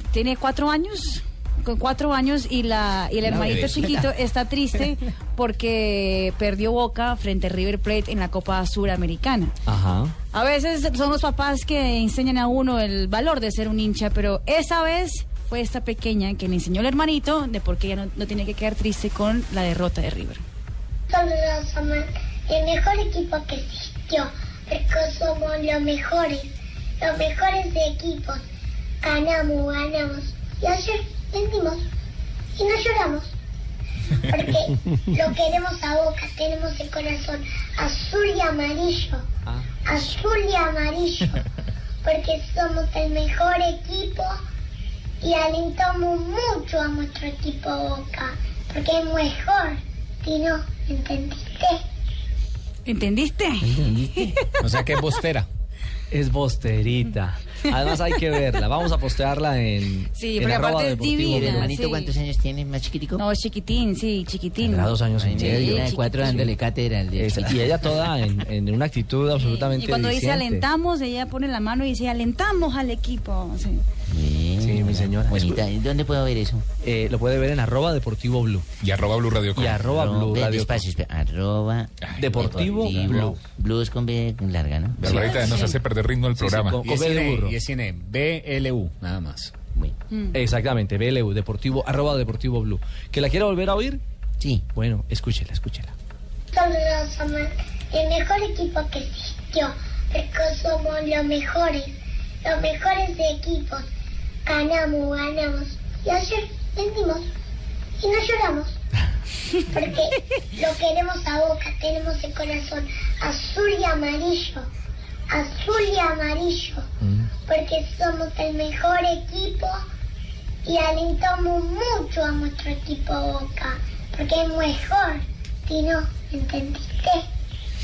tiene cuatro años. Con cuatro años y, la, y el hermanito bebecita. chiquito está triste porque perdió Boca frente a River Plate en la Copa Suramericana. Ajá. A veces son los papás que enseñan a uno el valor de ser un hincha, pero esa vez fue esta pequeña que le enseñó el hermanito de por qué ella no, no tiene que quedar triste con la derrota de River. Nosotros somos el mejor equipo que existió, porque somos los mejores, los mejores equipos. Ganamos, ganamos. Y ayer vendimos y no lloramos, porque lo queremos a boca, tenemos el corazón azul y amarillo, Ah. azul y amarillo, porque somos el mejor equipo y alentamos mucho a nuestro equipo boca, porque es mejor. Tino, ¿entendiste? ¿Entendiste? O sea que es bostera. Es bosterita. Además hay que verla. Vamos a postearla en. Sí, en porque arroba aparte es deportivo divina. Blue. Mira, hermanito sí. cuántos años tiene? ¿Más chiquitico? No, chiquitín, sí, chiquitín. Tendrá dos años y Ay, medio. nena, de cuatro Sí. dándole cátedra al de- Esa- Y ella toda en, en una actitud absolutamente. Y cuando dice diciente. alentamos, ella pone la mano y dice alentamos al equipo. sí. Bien, Sí, mi buena- señora. Bonita. ¿Y ¿Dónde puedo ver eso? Eh, lo puede ver en arroba deportivo blue. Y arroba Blue Radio. Y com. arroba Arroba- blue ve, radio. despacio, espera. Arroba. Deportivo Blue. Blue es con B larga, ¿no? La verdad nos hace perder ritmo del Sí, sí, programa. con- Y es Coge de cine, burro. y es cine, BLU, nada más. Bueno, Mm. Exactamente, BLU, deportivo, arroba deportivo blue. ¿Que la quiera volver a oír? sí. Bueno, escúchela, escúchela. Nosotros somos el mejor equipo que existió, porque somos los mejores, los mejores equipos. Ganamos, ganamos. Y ayer vendimos y no lloramos, porque lo queremos a boca, tenemos el corazón azul y amarillo, azul y amarillo, Mm. porque somos el mejor equipo y alentamos mucho a nuestro equipo boca, porque es mejor. Tino, ¿entendiste?